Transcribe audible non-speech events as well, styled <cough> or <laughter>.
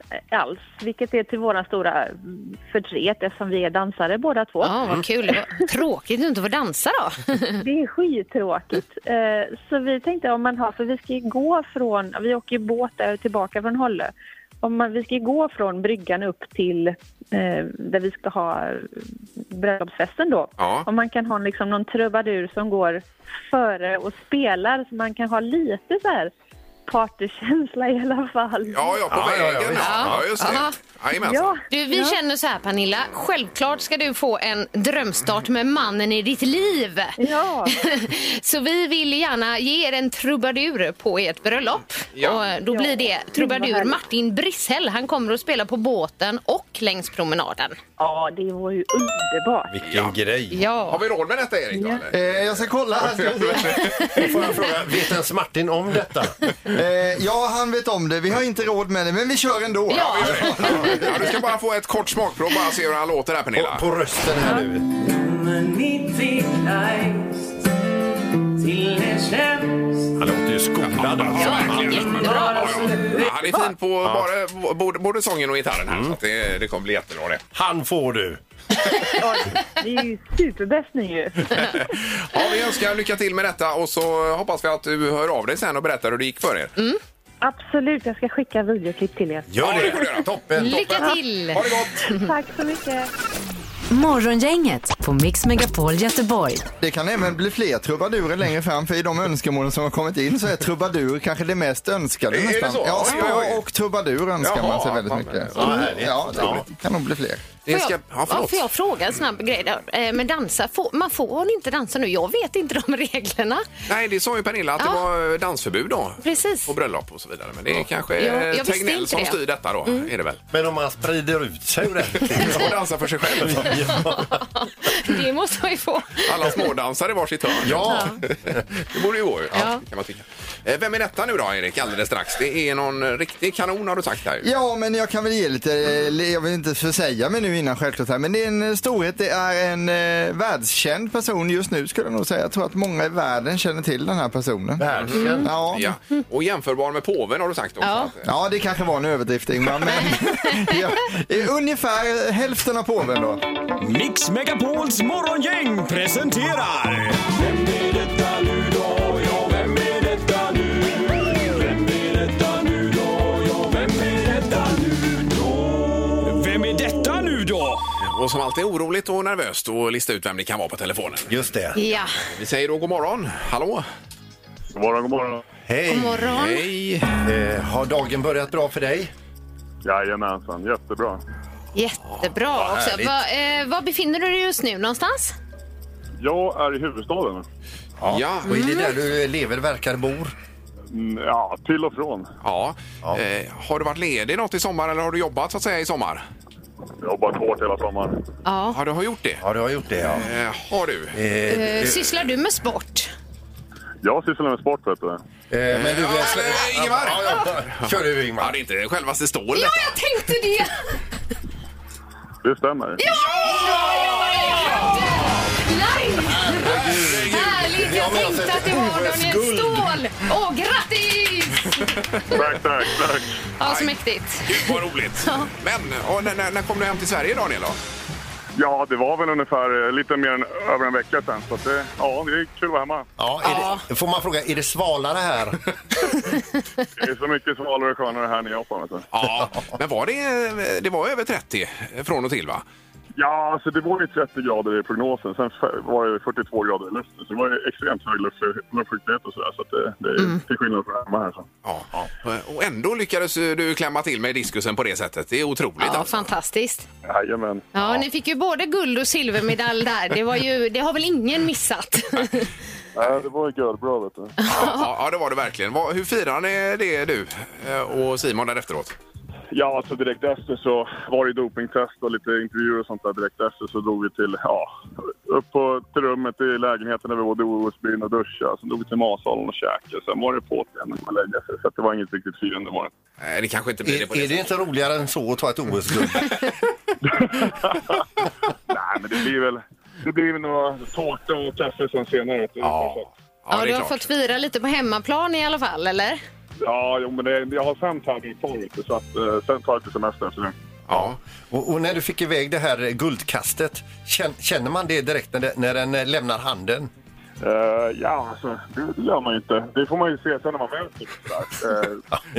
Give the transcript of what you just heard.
eh, alls, vilket är till våra stora mm, förtret eftersom vi är dansare båda två. Ja, vad kul. Det var Tråkigt att inte få dansa då. Det är skittråkigt. Eh, Så vi tänkte om man har, för vi ska ju gå från, vi åker ju båt där tillbaka från Hållö. Om man, vi ska ju gå från bryggan upp till eh, där vi ska ha eh, bröllopsfesten då. Ja. Om man kan ha liksom någon trubadur som går före och spelar så man kan ha lite så här partykänsla i alla fall. Ja, ja, på Ja, ja, ja, vägen. visst. Ja, just det. Ja. Jajamensan. Ja, Du, vi känner så här Pernilla. Självklart ska du få en drömstart med mannen i ditt liv. <laughs> ja. Så vi vill gärna ge er en trubadur på ert bröllop. Ja. Och då blir det trubadur Martin Brissell. Han kommer att spela på båten och längs promenaden. ja det var ju underbart. Vilken grej. Har Ja. vi råd med detta, Erik? Då, eller? Eh, jag ska kolla här. Ska <laughs> jag se. Får jag fråga, vet ens Martin om <laughs> detta? Eh, ja, han vet om det. Vi har inte råd med det, men vi kör ändå. Ja. Ja, du ska bara få ett kort smakprov bara se hur han låter där, Pernilla. På, på rösten här nu. Han låter ju skolad alltså. Ja, ja. Ja, Han är fin på bara, både, både sången och gitarren här, Mm. så att det, det kommer bli jättebra det. Han får du. Det är ju superbäst ni ju. Ja, vi önskar lycka till med detta och så hoppas vi att du hör av dig sen och berättar hur det gick för er. Absolut, jag ska skicka videoklipp till er. Gör Ja, det det. får du göra. Toppen. Lycka till! Ha det gott! Mm. Tack så mycket. Morgongänget på Mix Megapol Göteborg. Det kan även bli fler trubadurer längre fram för i de önskemålen som har kommit in så är trubadur kanske det mest önskade. Är det nästan. så? Ja, Oj, oj, oj. spår och trubadur önskar Jaha, man sig väldigt ja, men- mycket. ja, härligt. ja, det Ja. kan nog bli fler. Det Får ska, jag, ja, förlåt. får jag fråga en snabb grej? Där? Eh, Men dansa, får, man får inte dansa nu. Jag vet inte de <laughs> reglerna. Nej, det sa ju Pernilla att det Ja. var eh, dansförbud då. Precis. På bröllop och så vidare. Men det är kanske Jag- jag eh, visste Tegnell inte som det. Mm. styr detta då, är det väl? Men om man sprider ut sig <laughs> ordentligt. Och dansar för sig själv. ja. Det måste man ju få. Alla smådansar i varsitt hörn. Ja. <laughs> Det borde ju gå. ju. Ja, Ja. kan man tycka. Eh, Vem är detta nu då, Erik, alldeles strax? Det är någon eh, riktig kanon har du sagt här. ju. Ja, men jag kan väl ge lite, eh, jag vill inte försäga mig nu innan självklart här, men det är en eh, storhet, det är en eh, världskänd person just nu skulle jag nog säga. Jag tror att många i världen känner till den här personen. Världskänd. Ja. Ja. Och jämförbar med påven har du sagt också. Ja. Att, eh, Ja, det kanske var en överdrift Ingmar, men <laughs> ja, eh, ungefär hälften av påven då. Mix Megapols morgongäng presenterar... Vem är detta nu då? Ja, vem är detta nu? Vem är detta nu då? Ja, vem är detta nu då? Vem är detta nu då? eh, Och som alltid oroligt och nervöst att lista ut vem det kan vara på telefonen. Just det. Ja, Vi säger då god morgon. Hallå? God morgon, god morgon. Hej. god morgon. Hej. Eh, har dagen börjat bra för dig? Jajamensan, jättebra. Jättebra också. härligt. Va, eh, var befinner du dig just nu någonstans? Jag är i huvudstaden. Ja. Ja. Och är det där du lever, verkar, bor? Mm, ja, till och från. Eh, har du varit ledig något i sommar eller har du jobbat så att säga i sommar? Jag har jobbat hårt hela sommaren. Ja. Ja, du har gjort det. Ja, du har gjort det. Ja. Eh, har du? Eh, Eh, Sysslar du med sport? Jag sysslar med sport, vet du. eh, men du... Ja, eller, Ingemar? Ja, ja. Kör du, Ja, det Ingmar. är inte självaste stål Ja, detta. jag tänkte det! Det stämmer. Live! Härligt! Jag men alltså, tänkte att det var Daniel OS-guld. Ståhl. Åh, grattis! Tack, tack, tack. Ja, så mäktigt. Gud, vad roligt. Men ja, när, när, när kom du hem till Sverige, Daniel? Då? Ja, det var väl ungefär eh, lite mer än över en vecka sedan. Så att det, ja, det är kul att vara hemma. Ja, är det, får man fråga, är det svalare här? Det är så mycket svalare och skönare här nere i Japan. Vet du. Ja, men var det, det var över 30 från och till, va? Ja, alltså det var ju 30 grader i prognosen. Sen f- var det 42 grader i luften. Så det var ju extremt hög luft- luftfuktighet och sådär. Så att det, det är till skillnad från hemma här. Så. Ja. Eh, Och ändå lyckades du klämma till med diskusen på det sättet. Det är otroligt. Ja, alltså. fantastiskt. Jajamän. Ja, ni fick ju både guld och silvermedalj där. Det, var ju, det har väl ingen missat? Ja, det var ju görbröd vet du. ja, ja, det var det verkligen. Vad- Hur firar ni det, du eh, och Simon, där efteråt? Ja, alltså direkt efter så var det dopingtest och lite intervjuer och sånt där direkt efter. Så drog vi till, ja, upp på, till rummet i lägenheten där vi bodde i OS-byn och duschade. Sen drog vi till matsalen och käkade. Sen var det på igen när man lägger sig. Så att det var inget riktigt firande var det. Nej, Eh, det kanske inte blir <laughs> det på Är, det är det sättet. inte roligare än så att ta <laughs> ett OS-guld? Nej, men det blir väl... Det blir väl några tårta och kaffe sen senare. vet du. Ja, ja Ja, det du är har klart. fått fira lite på hemmaplan i alla fall, eller? Ja, jo, men det, jag har fem tävlingar kvar vet du, så att, eh, sen tar jag lite semester efter det. Ja. Och, och när du fick iväg det här eh, guldkastet, kän- känner man det direkt när, det, när den eh, lämnar handen? Eh, ja, alltså, det, det gör man ju inte. Det får man ju se sen när man möter uh,